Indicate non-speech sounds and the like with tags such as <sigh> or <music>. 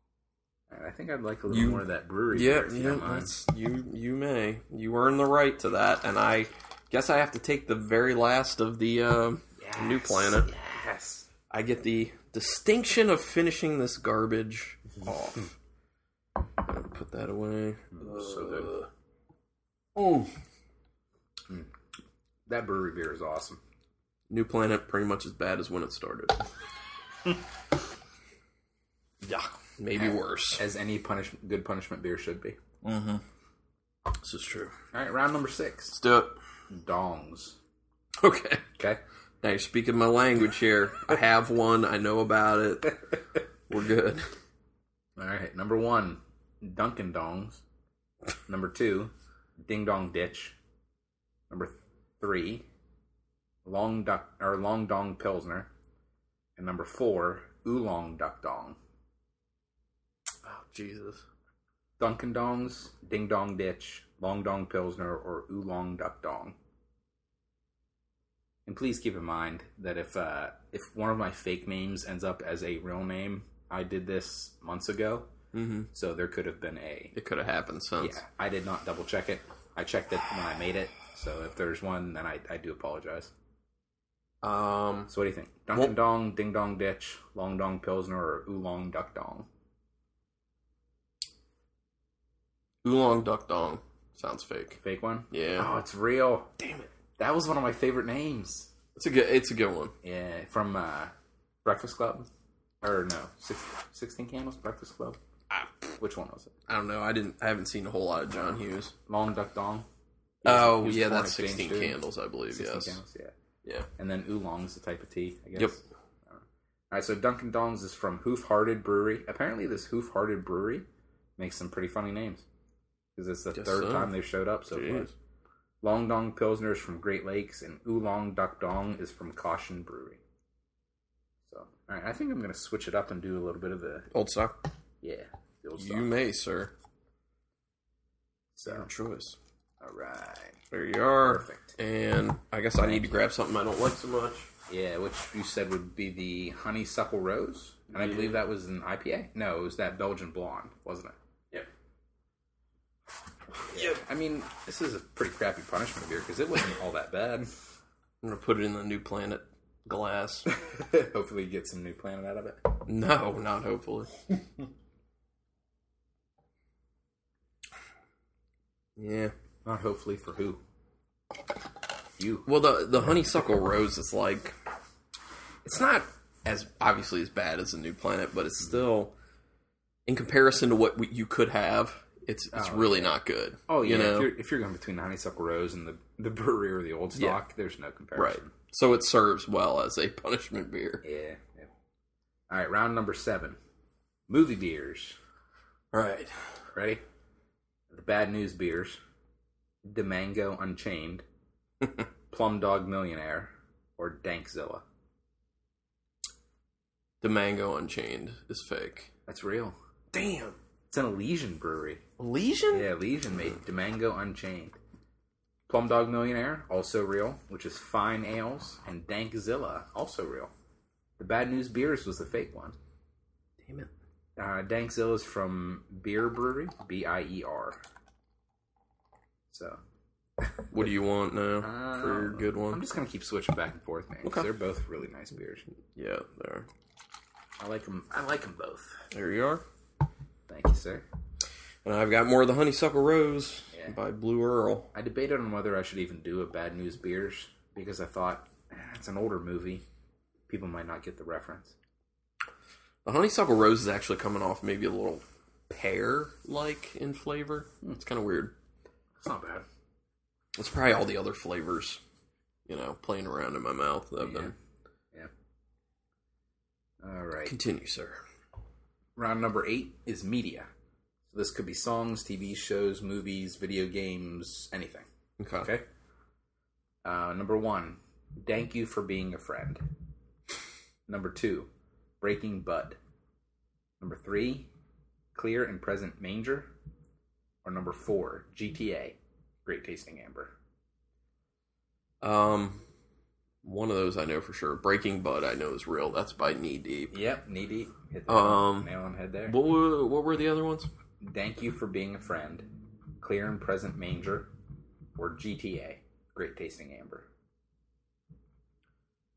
so. I think I'd like a little You- more of that brewery. Yeah, beer, if you yeah. don't mind. That's, you you may you earn the right to that, and I guess I have to take the very last of the. um Yes, New Planet. Yes. I get the distinction of finishing this garbage off. Gotta Put that away. So Uh. good. Oh, That brewery beer is awesome. New Planet pretty much as bad as when it <laughs> started. yeah, maybe worse. As any punishment, good punishment beer should be. This is true. All right, round number six. Let's do it. Dongs. Okay. Okay. Now you're speaking my language here. I have one. I know about it. We're good. All right. Number one, Dunkin' Dongs. Number two, Ding Dong Ditch. Number th- three, Long Duck or Long Dong Pilsner, and number four, Oolong Duck Dong. <laughs> Oh Jesus. Dunkin' Dongs, Ding Dong Ditch, Long Dong Pilsner, or Oolong Duck Dong. And please keep in mind that if uh, if one of my fake names ends up as a real name, I did this months ago, Mm-hmm. so there could have been a It could have happened since. Yeah, I did not double check it. I checked it when I made it. So if there's one, then I, I do apologize. Um. So what do you think? Dunkin' Well- Dong, Ding Dong Ditch, Long Dong Pilsner, or Oolong Duck Dong? Oolong duck dong sounds fake. Fake one? Yeah. Oh, it's real. Damn it. That was one of my favorite names. It's a good. It's a good one. Yeah, from uh, Breakfast Club. Or no, six, 16 Candles, Breakfast Club. I, Which one was it? I don't know. I didn't. I haven't seen a whole lot of John Hughes. Long Duck Dong? Oh he was a yeah, foreign that's exchange sixteen student. candles, I believe. 16 yes. Candles, yeah. Yeah. And then Oolong's the type of tea, I guess. Yep. All right, so Dunkin' Dongs is from Hoof Hearted Brewery. Apparently, this Hoof Hearted Brewery makes some pretty funny names because it's the Guess third so. time they've showed up so far. Jeez. Long Dong Pilsner is from Great Lakes, and Oolong Duck Dong is from Caution Brewery. So, all right, I think I'm going to switch it up and do a little bit of the Old stock. yeah, the old You stuff. may, sir. So, Your choice. all right, There you are. Perfect. And I guess I need to grab something I don't like so much. yeah, which you said would be the Honeysuckle Rose, and I believe that was an IPA. No, it was that Belgian Blonde, wasn't it? Yep. I mean, this is a pretty crappy punishment beer because it wasn't all that bad. <laughs> I'm gonna put it in the new planet glass. Hopefully, you get some new planet out of it. no, not hopefully. yeah. Not hopefully for who? You. Well, the the honeysuckle rose is like, it's not as obviously as bad as the new planet, but it's still, in comparison to what we, you could have, it's it's Oh, really not good. Oh yeah, you know, if, you're, if you're going between the honeysuckle rose and the the brewery or the old Yeah. stock, there's no right. comparison. So it serves well as a punishment beer. Yeah. yeah. All right, round number seven. Movie beers. Right. Ready? The bad news beers. The Mango <laughs> Unchained, Plum Dog Millionaire, or Dankzilla. The mango unchained is fake. That's real. Damn. It's an Elysian brewery. Legion? Yeah, Legion made Domingo Unchained. Plum Dog Millionaire, also real, which is Fine Ales, and Dankzilla, also real. The Bad News Beers was the fake one. Damn it. Uh, Dankzilla is from Beer Brewery, B I E R. So What do you want now uh, for your good one? I'm just gonna keep switching back and forth, man. 'cause Okay. They're both really nice beers. Yeah, there. I like them. I like them both. There you are. Thank you, sir. And I've got more of the Honeysuckle Rose Yeah. by Blue Earl. I debated on whether I should even do a Bad News Beers because I thought "Ah, it's an older movie. People might not get the reference. The Honeysuckle Rose is actually coming off maybe a little pear like in flavor. Hmm. It's kind of weird. It's not bad. It's probably all the other flavors, you know, playing around in my mouth that have been. Yeah. All right. Continue, sir. Round number eight is media. So this could be songs, TV shows, movies, video games, anything. Okay. Okay. Uh, number one, thank you for being a friend. Number two, breaking bud. Number three, clear and present manger. Or number four, GTA, great tasting amber. Um, one of those I know for sure. Breaking Bud I know is real. That's by Knee Deep. Yep, knee deep. Hit the Um, nail on the head there. What were, what were the other ones? Thank you for being a friend. Clear and present manger, or GTA, great tasting amber.